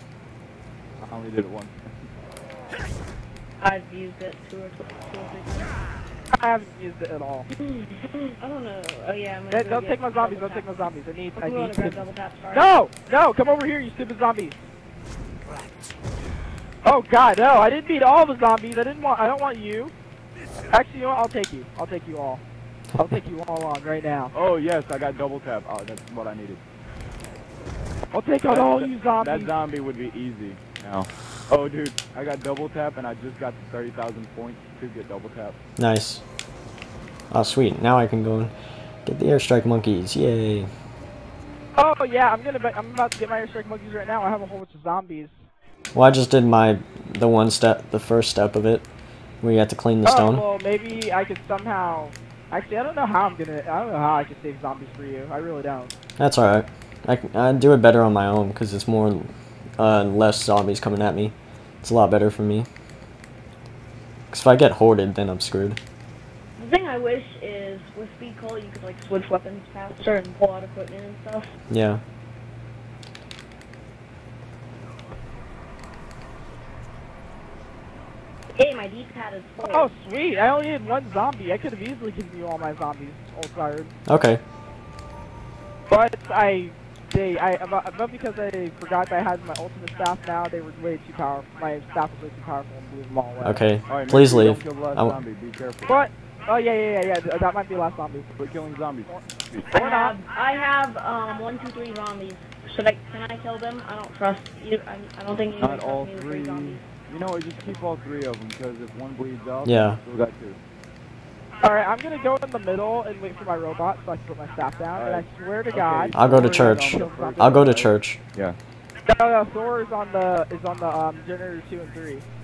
I only did it once. I've used it two or, three times. I haven't used it at all. Hmm, I don't know. Oh yeah, I'm gonna Hey, go don't get take my zombies, don't take my zombies. I need, I need to grab to... double tap. No! No! Come over here, you stupid zombies! Oh god, no! I didn't beat all the zombies. I didn't want. I don't want you. Actually, you know what? I'll take you. I'll take you all. I'll take you all on right now. Oh yes, I got double tap. Oh, that's what I needed. I'll take out all you zombies. That zombie would be easy now. Oh dude, I got double tap and I just got to 30,000 points to get double tap. Nice. Oh, sweet. Now I can go and get the airstrike monkeys. Yay. Oh yeah, I'm gonna. I'm about to get my airstrike monkeys right now. I have a whole bunch of zombies. Well, I just did my the one step, the first step of it, where you have to clean the Oh stone. well, maybe I could somehow. Actually, I don't know how I'm gonna. I don't know how I can save zombies for you. I really don't. That's alright. I, c- I do it better on my own because it's more, uh, less zombies coming at me. It's a lot better for me. Because if I get hoarded, then I'm screwed. The thing I wish is with Speed Cola you could like switch weapons faster and pull out equipment and stuff. Yeah. Hey, my D-pad is full. Oh sweet! I only need one zombie. I could have easily given you all my zombies, old tired. Okay. But I, they, I, but but because I forgot that I had my ultimate staff now, they were way too powerful. My staff was way too powerful and blew them all away. Okay. Alright, Please make sure you leave. Don't kill the last zombie. Be careful. What? Oh yeah, yeah, yeah, yeah. That might be the last zombie. Quit killing zombies. I Or not. have, I have um one, two, three zombies. Should I? Can I kill them? I don't trust you. I, I don't think you Not trust all me with three. zombies. You know what? Just keep all three of them because if one bleeds out, Yeah. you still got two. All right, I'm gonna go in the middle and wait for my robot so I can put my staff down. And I swear to Okay. God, I'll go to church. on the first I'll go to church. Yeah. no, no, Thor is on the is on the um generator two and three.